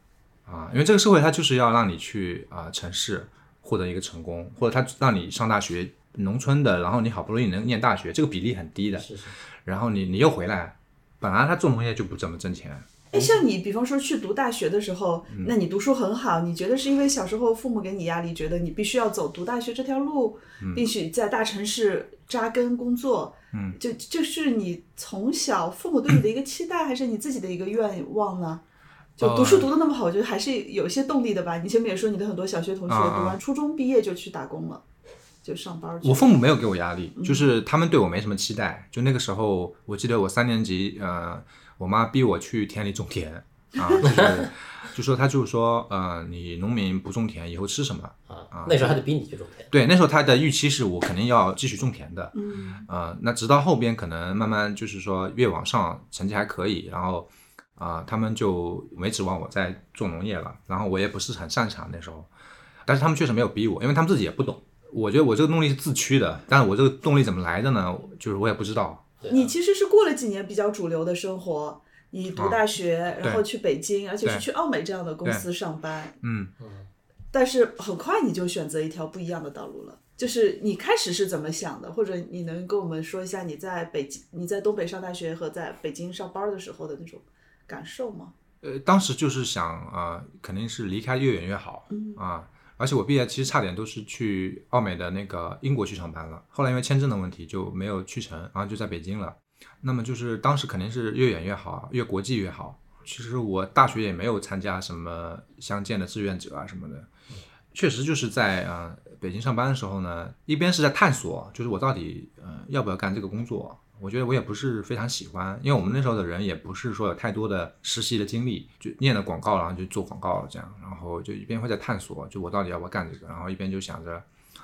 啊，因为这个社会它就是要让你去啊、城市获得一个成功，或者它让你上大学，农村的，然后你好不容易能念大学，这个比例很低的，是是，然后你你又回来，本来他做农业就不怎么挣钱，哎，像你，比方说去读大学的时候，嗯那你读书很好，你觉得是因为小时候父母给你压力，觉得你必须要走读大学这条路，并且在大城市扎根工作，嗯，就就是你从小父母对你的一个期待，还是你自己的一个愿望呢？就读书呃读的那么好，我觉得还是有一些动力的吧。你前面也说你的很多小学同学啊啊读完初中毕业就去打工了，就上班去。我父母没有给我压力，就是他们对我没什么期待。就那个时候，我记得我三年级，呃，我妈逼我去田里种田啊，就是就说她就说，呃，你农民不种田以后吃什么？啊，那时候还得逼你去种田。对，那时候她的预期是我肯定要继续种田的，嗯，呃，那直到后边可能慢慢就是说越往上成绩还可以，然后啊、他们就没指望我再做农业了，然后我也不是很擅长那时候，但是他们确实没有逼我，因为他们自己也不懂。我觉得我这个动力是自驱的，但是我这个动力怎么来的呢？就是我也不知道。对啊你其实是过了几年比较主流的生活，你读大学，然后去北京，而且是啊对去奥美这样的公司上班，嗯，但是很快你就选择一条不一样的道路了。就是你开始是怎么想的，或者你能跟我们说一下你在北京、你在东北上大学和在北京上班的时候的那种感受吗？呃，当时就是想啊、呃肯定是离开越远越好嗯啊。而且我毕业其实差点都是去奥美的那个英国去上班了，后来因为签证的问题就没有去成，然后就在北京了。那么就是当时肯定是越远越好，越国际越好。其实我大学也没有参加什么相见的志愿者啊什么的，确实就是在呃北京上班的时候呢，一边是在探索，就是我到底呃要不要干这个工作。我觉得我也不是非常喜欢，因为我们那时候的人也不是说有太多的实习的经历，就念了广告，然后就做广告了这样，然后就一边会在探索，就我到底要不要干这个，然后一边就想着